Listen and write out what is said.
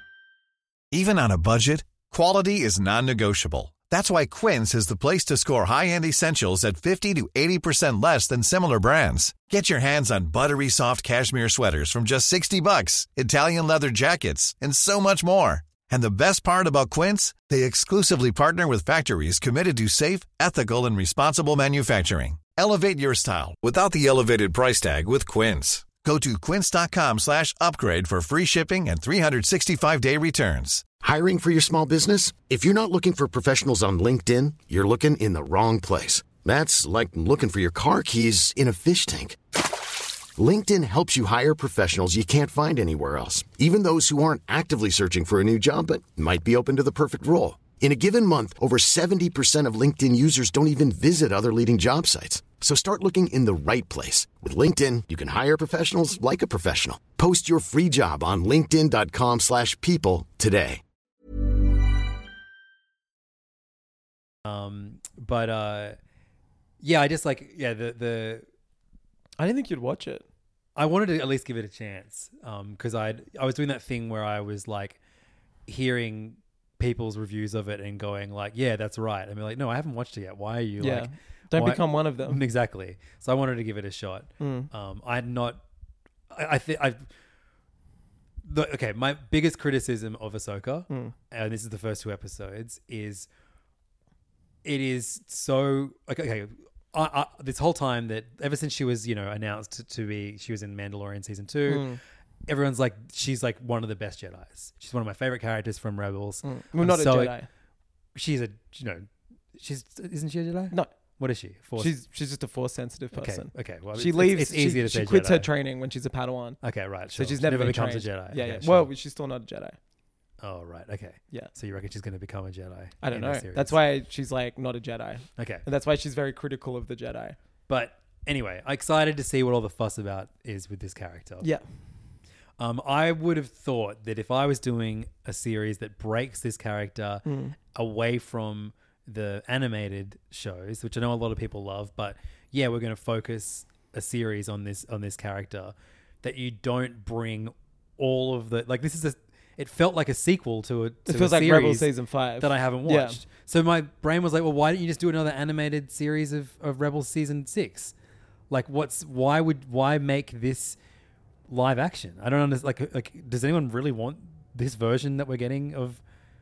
Even on a budget, quality is non-negotiable. That's why Quince is the place to score high-end essentials at 50 to 80% less than similar brands. Get your hands on buttery soft cashmere sweaters from just 60 bucks, Italian leather jackets, and so much more. And the best part about Quince, they exclusively partner with factories committed to safe, ethical, and responsible manufacturing. Elevate your style without the elevated price tag with Quince. Go to quince.com slash upgrade for free shipping and 365-day returns. Hiring for your small business? If you're not looking for professionals on LinkedIn, you're looking in the wrong place. That's like looking for your car keys in a fish tank. LinkedIn helps you hire professionals you can't find anywhere else, even those who aren't actively searching for a new job but might be open to the perfect role. In a given month, over 70% of LinkedIn users don't even visit other leading job sites. So start looking in the right place. With LinkedIn, you can hire professionals like a professional. Post your free job on linkedin.com/people slash people today. Um, but uh, yeah, I just like yeah the the I didn't think you'd watch it. I wanted to at least give it a chance because I I was doing that thing where I was like hearing people's reviews of it and going like, yeah, that's right. I mean, like, no, I haven't watched it yet. Why are you Yeah. like? Don't why-" become one of them. Hmm. Exactly. So I wanted to give it a shot. Um, I had not. I, I think I've. The, okay, my biggest criticism of Ahsoka, Hmm. and this is the first two episodes, is it is so okay. okay I, I, this whole time that ever since she was you know announced to, to be she was in Mandalorian season two, Hmm. everyone's like she's like one of the best Jedi's. She's one of my favorite characters from Rebels. Well, I'm not Mm. so- a Jedi. She's a you know, she's isn't she a Jedi? No. What is she? Force. She's she's just a force sensitive Okay, person. okay, well, she it's- leaves. it's easier to she, she say quits her Jedi. training when she's a Padawan, okay, right. so sure. she's She never, been becomes trained. a Jedi. Yeah, Okay, yeah. sure. Well, she's still not a Jedi. Oh, right. Okay. Yeah. So you reckon she's going to become a Jedi? I don't in the know. series? That's why she's like not a Jedi, Okay. and that's why she's very critical of the Jedi. But anyway, I'm excited to see what all the fuss about is with this character. Yeah, Um, I would have thought that if I was doing a series that breaks this character Hmm. away from the animated shows, which I know a lot of people love, but yeah, we're going to focus a series on this on this character that you don't bring all of the like. This is a. It felt like a sequel to a. To it a feels like series Rebel season five that I haven't Yeah. watched. So my brain was like, well, why don't you just do another animated series of, of Rebels season six? Like, what's why would why make this live action? I don't understand. Like, like does anyone really want this version that we're getting of